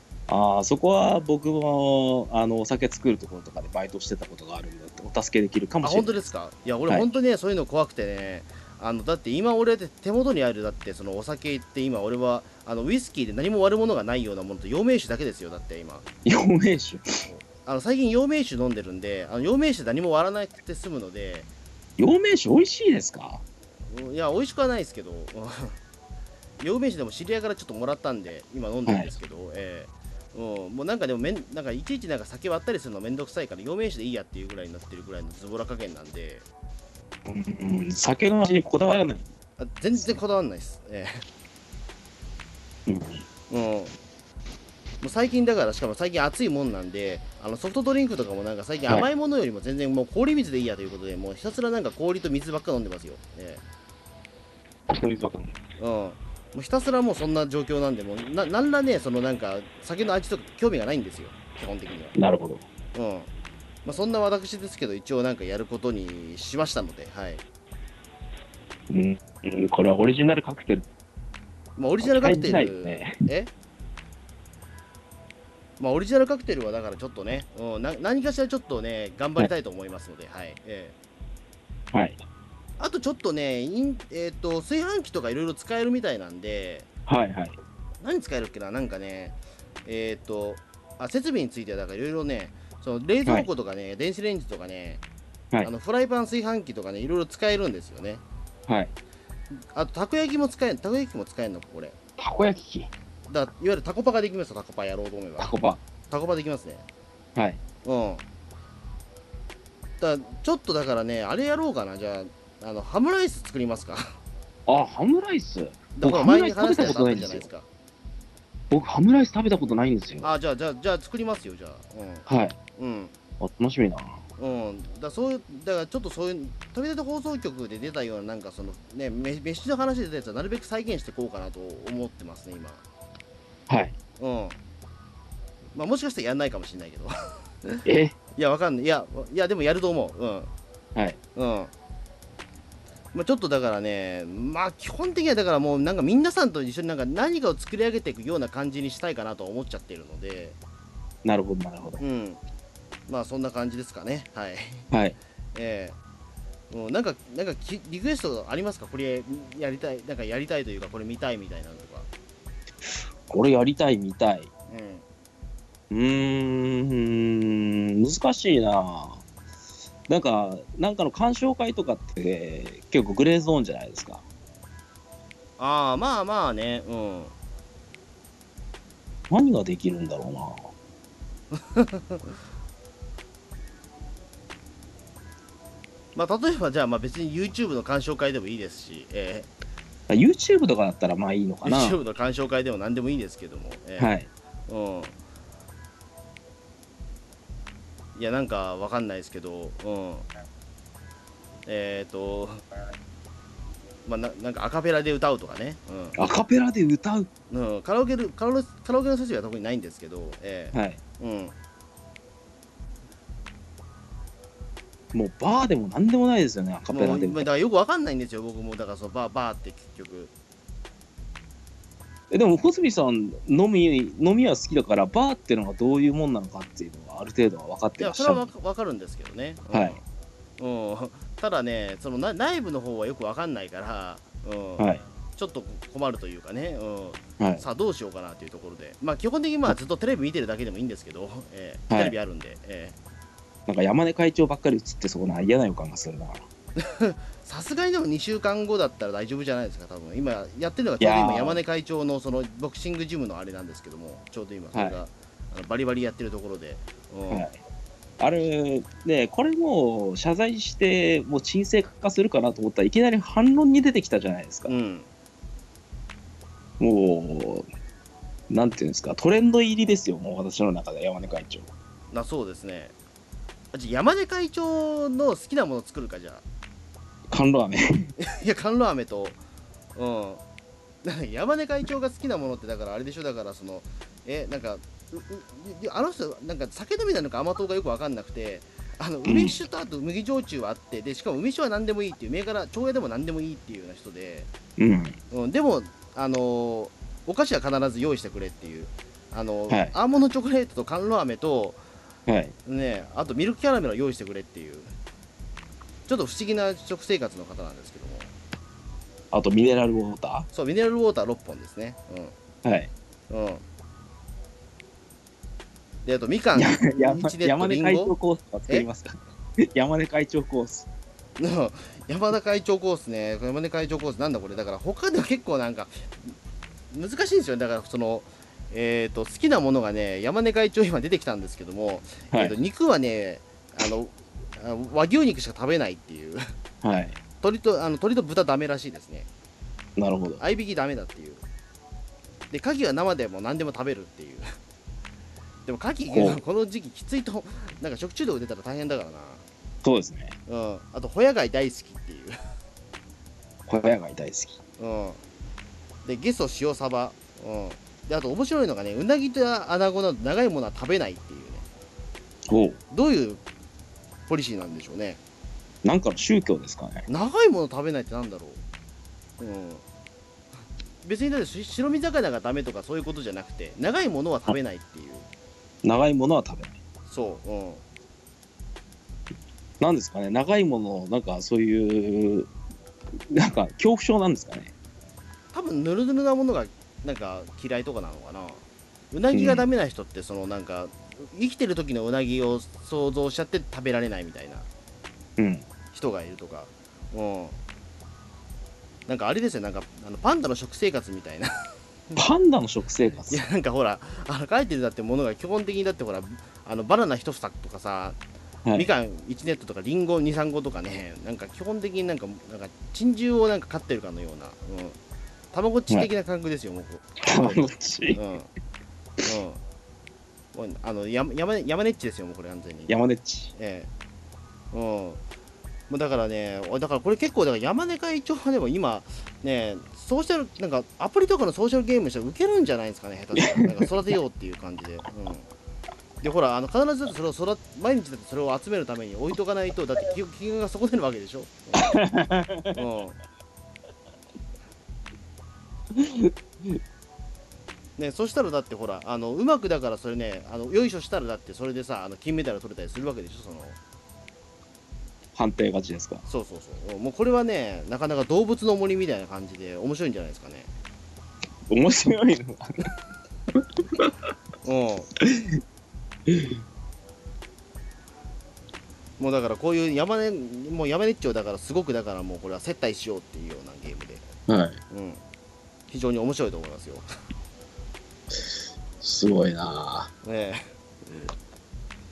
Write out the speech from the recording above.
ああ、そこは僕も、あの、お酒作るところとかでバイトしてたことがあるんで、お助けできるかあ、もしれ本な当い。ですかいや、俺、はい本当ね、そういうの怖くてね、あのだって今、俺、手元にある、だって、そのお酒って、今、俺は、あのウイスキーで何も悪者がないようなものと、陽明酒だけですよ、だって、今。陽明酒。あの最近陽明酒飲んでるんであの陽明酒何も割らなくて済むので陽明酒美味しいですかうんいや美味しくはないですけどうん 陽明酒でも知り合いからちょっともらったんで今飲んでるんですけど、ええうん、もうなんかでもめんなんかいちいちなんか酒割ったりするのめんどくさいから陽明酒でいいやっていうぐらいになってるぐらいのズボラ加減なんでうん、うん酒の味にこだわらない。あ全然こだわんないです、えうんえうん、もう最近だからしかも最近暑いもんなんであのソフトドリンクとかもなんか最近甘いものよりも全然もう氷水でいいやということでもうひたすらなんか氷と水ばっか飲んでますよ、ええそういうことねうん、もうひたすらもうそんな状況なんで、もうななんらね、そのなんか、酒の味とか興味がないんですよ、基本的には。なるほど。うんまあ、そんな私ですけど、一応なんかやることにしましたので、はいうん、うんこれはオリジナルカクテル。まあ、オリジナルカクテ期待しないル、ですえねまあ、オリジナルカクテルはだからちょっとね、うん、な何かしらちょっとね、頑張りたいと思いますので、はい。ええはい。あとちょっとね、インえっと炊飯器とかいろいろ使えるみたいなんで、はいはい。何使えるっけな、なんかね、えっ、とあ、設備についてはだからいろいろね、その冷蔵庫とかね、電子レンジとかね、はいあのフライパン炊飯器とかね、いろいろ使えるんですよね。はい。あと、たこ焼きも使えたこ焼きも使えるのか、これ。たこ焼き器、だからいわゆるタコパができますよ、タコパやろうと思えば。たこパタコパできますね。ン。はい。うん。だちょっとだからね、あれやろうかな、じゃあ、あのハムライス作り ますか。あ、ハムライス。だから僕ハム前ラにイス話食べしたやつあったことなたいんじでゃないすよです。か。僕、ハムライス食べたことないんですよ。あ、じゃあ、じゃあ、じゃあ作りますよ、じゃあ。はい。うん。うん。あ楽しみな。うん、だそういうだからちょっとそういう飛び出た放送局で出たようななんかそのねめ飯の話で出たやつはなるべく再現していこうかなと思ってますねはい。今うんまあもしかしたらやんないかもしれないけど えいやわかんないいやいやでもやると思ううんはい。うん。まあ、ちょっとだからね、まあ基本的にはだからもうなんか皆さんと一緒になんか何かを作り上げていくような感じにしたいかなと思っちゃってるので、なるほど、なるほど。うん。まあそんな感じですかね。はい。はい。ええうんなんか、なんかきリクエストありますかこれやりたい、なんかやりたいというか、これ見たいみたいなのとか。これやりたい、見たい。うん。うーん、難しいな。なんか、なんかの鑑賞会とかって、結構グレーゾーンじゃないですか。ああ、まあまあね、うん。何ができるんだろうな。まあ例えばじゃあ、まあ別に YouTube の鑑賞会でもいいですし、え YouTube とかだったらまあいいのえかな。 YouTube の鑑賞会でも何でもいいですけども。ええはい。うん。いや、なんかわかんないですけど、うん。えっ、ー、と、まあな、なんかアカペラで歌うとかね、アカペラで歌う。うん。うん、カラオケるカラオカラオケの設備は特にないんですけど、えはい。えうん。もうバーでも何でもないですよね、アカペもラうで今もだ。からよくわかんないんですよ、僕も。だからそのバー、バーって結局。えでも、小杉さん、飲み、飲みは好きだから、バーってのがどういうもんなのかっていうのは、ある程度は分かっいてらや、っしそゃれる。はわかわかるんですけどね。うんはい。うん。ただね、そのな内部の方はよくわかんないから、うん。はい。ちょっと困るというかね、うん。はい。さあどうしようかなというところで、まあ、基本的にまあずっとテレビ見てるだけでもいいんですけど、えーはいテレビあるんで、えなんか山根会長ばっかり映ってそうな嫌な予感がするな。ーさすがにでも2週間後だったら大丈夫じゃないですか、多分今やってるのがちょうどい今、やー山根会長のそのボクシングジムのあれなんですけども、ちょうど今、それが、あのバリバリやってるところで、うんはいあれ、ね、これもう謝罪して、もう沈静化するかなと思ったらいきなり反論に出てきたじゃないですかう。ん、もう、なんていうんですか、トレンド入りですよ、もう私の中で、山根会長。なそうですね。あじゃあ山根会長の好きなもの作るか、じゃあ。甘露飴。いや、甘露飴と、うん。山根会長が好きなものってだからあれでしょだからそのえなんかうううあの人なんか酒飲みなのか甘党がよく分かんなくてあのん梅酒とあと麦焼酎はあってでしかも梅酒は何でもいいっていう銘柄長屋でも何でもいいっていうような人で、うん。うん、でもあのーお菓子は必ず用意してくれっていうあの、はいアーモンドチョコレートと甘露飴とはい。ねあとミルクキャラメルは用意してくれっていうちょっと不思議な食生活の方なんですけどもあと、ミネラルウォータそうミネラルウォーター6本ですねうんー。はい。うん。で、あと、みかん、 山日ネット山リ根ン会長ゴコースとか作りますか山根会長コース。うん山田会長コースね、これ山田会長コース、なんだこれ、だから、他では結構なんか、難しいんですよね、だから、その、えー、と好きなものがね、山根会長、今出てきたんですけども、はえー、いと。肉はねあの、あ和牛肉しか食べないっていう、 はい。鶏とあの鶏と豚ダメらしいですね、なるほど。合いびきダメだっていう、で、牡蠣は生でも何でも食べるっていう、 でも、牡ほ蠣うこの時期、きついと、なんか食中毒出たら大変だからな。そうですね。うん、あとホヤ貝大好きっていう、小屋が大好き。 うん、でゲソ塩サバ、うん、であと面白いのがねうなぎとアナゴなど長いものは食べないっていうねおうどういうポリシーなんでしょうねなんかの宗教ですかね。長いもの食べないってなんだろう、うん、別にだってし白身魚がダメとかそういうことじゃなくて長いものは食べないっていう長いものは食べない。そう、うん、なんですかね、長いもの、なんかそういう、なんか恐怖症なんですかね。多分ぬるぬるなものがなんか嫌いとかなのかなうなぎがダメな人ってそのなんか生きてる時のうなぎを想像しちゃって食べられないみたいなうん。人がいるとかうんなんかあれですよなんかあのパンダの食生活みたいなパンダの食生い活や。なんかほらあの書いてるだってものが基本的にだってほらあのバナナ一房とかさ、はいみかん1ネットとかりんご23個とかねなんか基本的になんかなんか珍獣をなんか飼ってるかのようなうんたまごっち的な感覚ですよ、もうこう楽しい。うん。うん。もうあの山山根山根っちですよ、もうこれ完全に。山根っち。ええ。うん。もうだからね、おだからこれ結構、だから山根会長はでも今、ね、ソーシャル、なんかアプリとかのソーシャルゲームにしたらウケるんじゃないですかね、下手したら。なんか育てようっていう感じで。うん。で、ほら、あの必ずだってそれを育て毎日だってそれを集めるために置いとかないと、だって金額がそこでるわけでしょ。うん。うんね、そしたらだってほらあのうまくだからそれねあのよいしょしたらだってそれでさあの金メダル取れたりするわけでしょその判定勝ちですか。そうそうそうもうこれはねなかなか動物の森みたいな感じで面白いんじゃないですかね面白いの。うんもうだからこういう山根もう山根っちょだからすごくだからもうこれは接待しようっていうようなゲームで、はい。うん、非常に面白いと思いますよ すごいなねえ